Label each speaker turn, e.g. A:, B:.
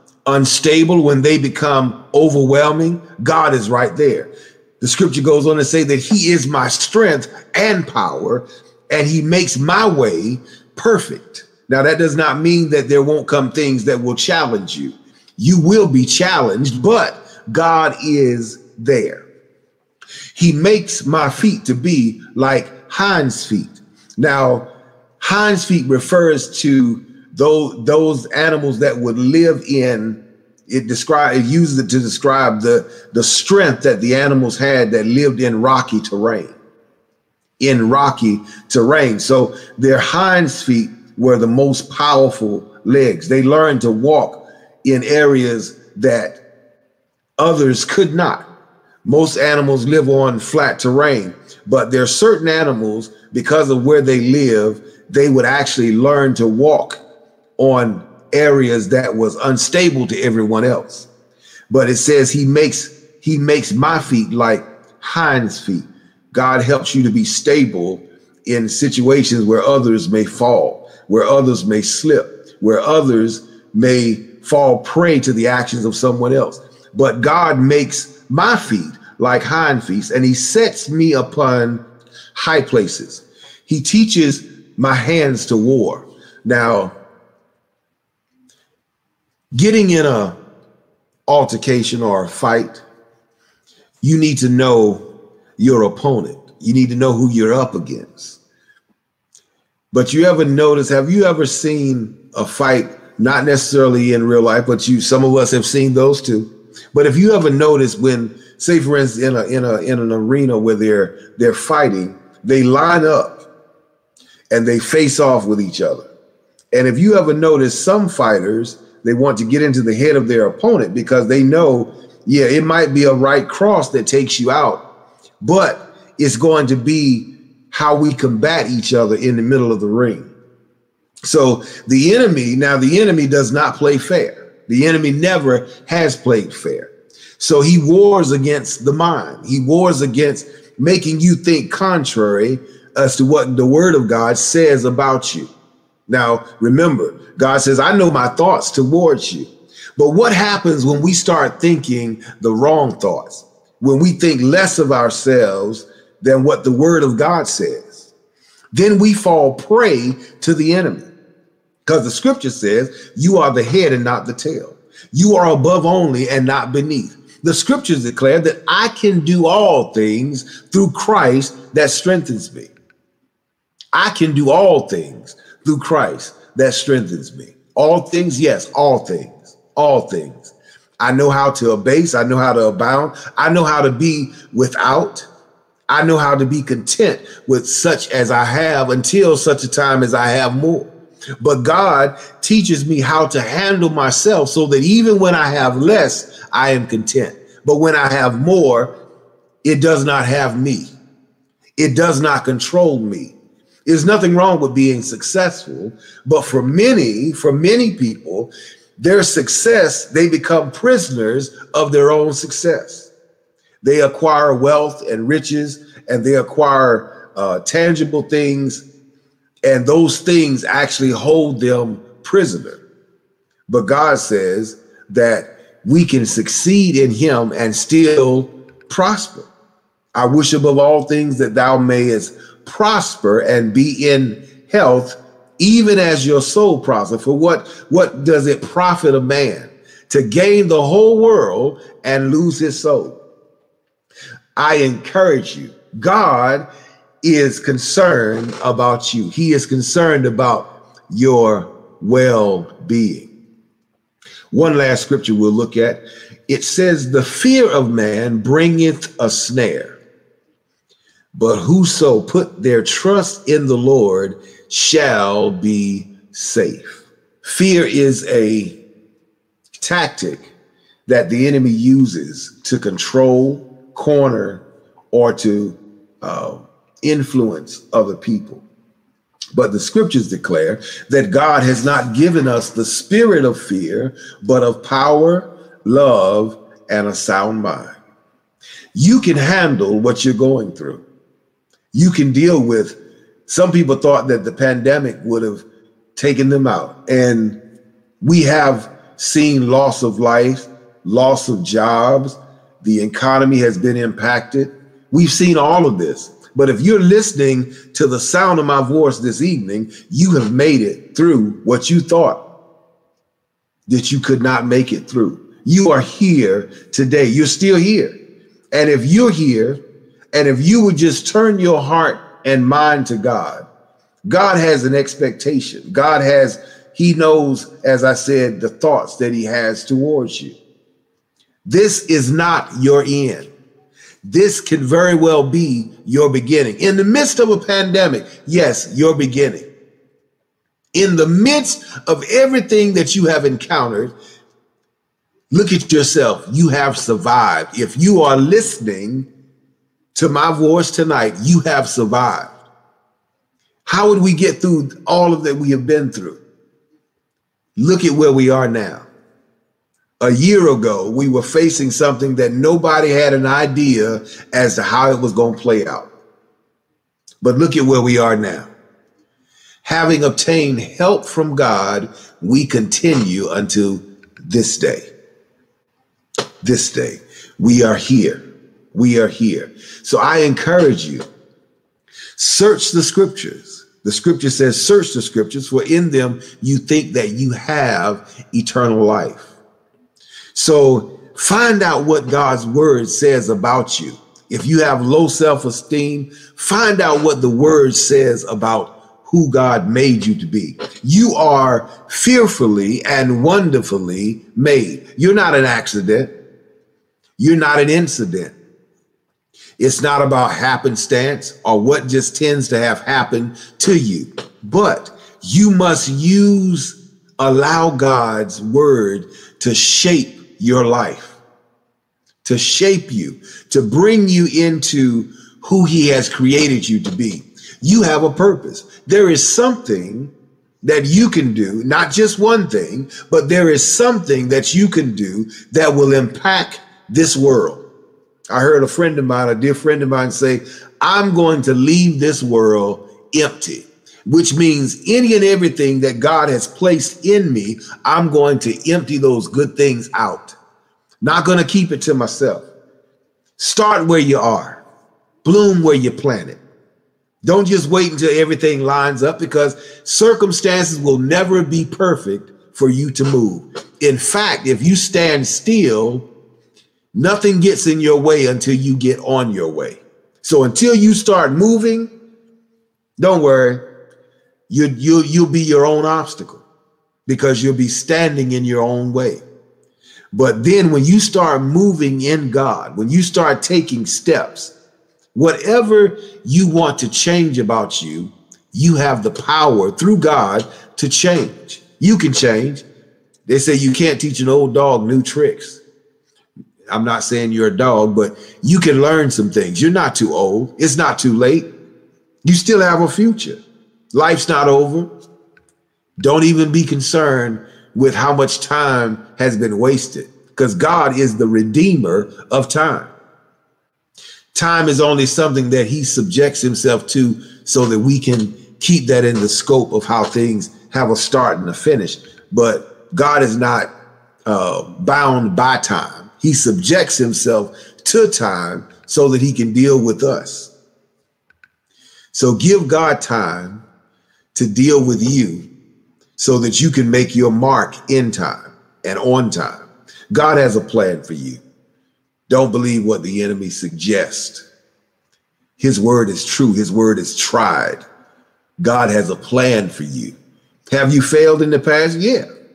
A: unstable, when they become overwhelming, God is right there. The scripture goes on to say that He is my strength and power, and He makes my way perfect. Now, that does not mean that there won't come things that will challenge you. You will be challenged, but God is there. He makes my feet to be like hinds feet. Now, hinds feet refers to those those animals that would live in it describe it uses it to describe the the strength that the animals had that lived in rocky terrain. In rocky terrain. So their hinds feet were the most powerful legs. They learned to walk in areas that others could not. Most animals live on flat terrain but there are certain animals because of where they live they would actually learn to walk on areas that was unstable to everyone else. But it says he makes he makes my feet like hinds feet. God helps you to be stable in situations where others may fall, where others may slip, where others may fall prey to the actions of someone else. But God makes my feet like hind feet, and he sets me upon high places. He teaches my hands to war. Now, getting in a altercation or a fight, you need to know your opponent. You need to know who you're up against. But you ever notice, have you ever seen a fight, not necessarily in real life, but you some of us have seen those too. But if you ever notice when, say for instance, in a in a in an arena where they're they're fighting, they line up and they face off with each other. And if you ever notice some fighters, they want to get into the head of their opponent because they know, yeah, it might be a right cross that takes you out, but it's going to be how we combat each other in the middle of the ring. So the enemy, now the enemy does not play fair. The enemy never has played fair. So he wars against the mind. He wars against making you think contrary as to what the word of God says about you. Now, remember, God says, I know my thoughts towards you. But what happens when we start thinking the wrong thoughts? When we think less of ourselves than what the word of God says? Then we fall prey to the enemy. Because the scripture says, you are the head and not the tail. You are above only and not beneath. The scriptures declare that I can do all things through Christ that strengthens me. I can do all things through Christ that strengthens me. All things, yes, all things, all things. I know how to abase. I know how to abound. I know how to be without. I know how to be content with such as I have until such a time as I have more. But God teaches me how to handle myself so that even when I have less, I am content. But when I have more, it does not have me. It does not control me. There's nothing wrong with being successful, but for many, for many people, their success, they become prisoners of their own success. They acquire wealth and riches, and they acquire uh, tangible things, and those things actually hold them prisoner. But God says that we can succeed in Him and still prosper. I wish above all things that thou mayest prosper and be in health, even as your soul prosper. For what, what does it profit a man to gain the whole world and lose his soul? I encourage you, God is concerned about you. He is concerned about your well-being. One last scripture we'll look at. It says, the fear of man bringeth a snare but whoso put their trust in the Lord shall be safe. Fear is a tactic that the enemy uses to control, corner, or to uh, influence other people. But the scriptures declare that God has not given us the spirit of fear, but of power, love, and a sound mind. You can handle what you're going through you can deal with. Some people thought that the pandemic would have taken them out. And we have seen loss of life, loss of jobs. The economy has been impacted. We've seen all of this. But if you're listening to the sound of my voice this evening, you have made it through what you thought that you could not make it through. You are here today. You're still here. And if you're here, and if you would just turn your heart and mind to God, God has an expectation. God has, He knows, as I said, the thoughts that He has towards you. This is not your end. This can very well be your beginning. In the midst of a pandemic, yes, your beginning. In the midst of everything that you have encountered, look at yourself. You have survived. If you are listening, to my voice tonight, you have survived. How would we get through all of that we have been through? Look at where we are now. A year ago, we were facing something that nobody had an idea as to how it was going to play out. But look at where we are now. Having obtained help from God, we continue until this day. This day. We are here. We are here. So I encourage you search the scriptures. The scripture says, search the scriptures, for in them you think that you have eternal life. So find out what God's word says about you. If you have low self esteem, find out what the word says about who God made you to be. You are fearfully and wonderfully made. You're not an accident. You're not an incident. It's not about happenstance or what just tends to have happened to you, but you must use, allow God's word to shape your life, to shape you, to bring you into who he has created you to be. You have a purpose. There is something that you can do, not just one thing, but there is something that you can do that will impact this world. I heard a friend of mine, a dear friend of mine, say, I'm going to leave this world empty, which means any and everything that God has placed in me, I'm going to empty those good things out. Not going to keep it to myself. Start where you are, bloom where you planted. Don't just wait until everything lines up because circumstances will never be perfect for you to move. In fact, if you stand still, nothing gets in your way until you get on your way. So until you start moving, don't worry, you you you'll be your own obstacle because you'll be standing in your own way. But then when you start moving in God, when you start taking steps, Whatever you want to change about you, you have the power through God to change. You can change. They say you can't teach an old dog new tricks. I'm not saying you're a dog, but you can learn some things. You're not too old. It's not too late. You still have a future. Life's not over. Don't even be concerned with how much time has been wasted because God is the redeemer of time. Time is only something that he subjects himself to so that we can keep that in the scope of how things have a start and a finish. But God is not uh, bound by time. He subjects himself to time so that he can deal with us. So give God time to deal with you so that you can make your mark in time and on time. God has a plan for you. Don't believe what the enemy suggests. His word is true. His word is tried. God has a plan for you. Have you failed in the past? Yeah.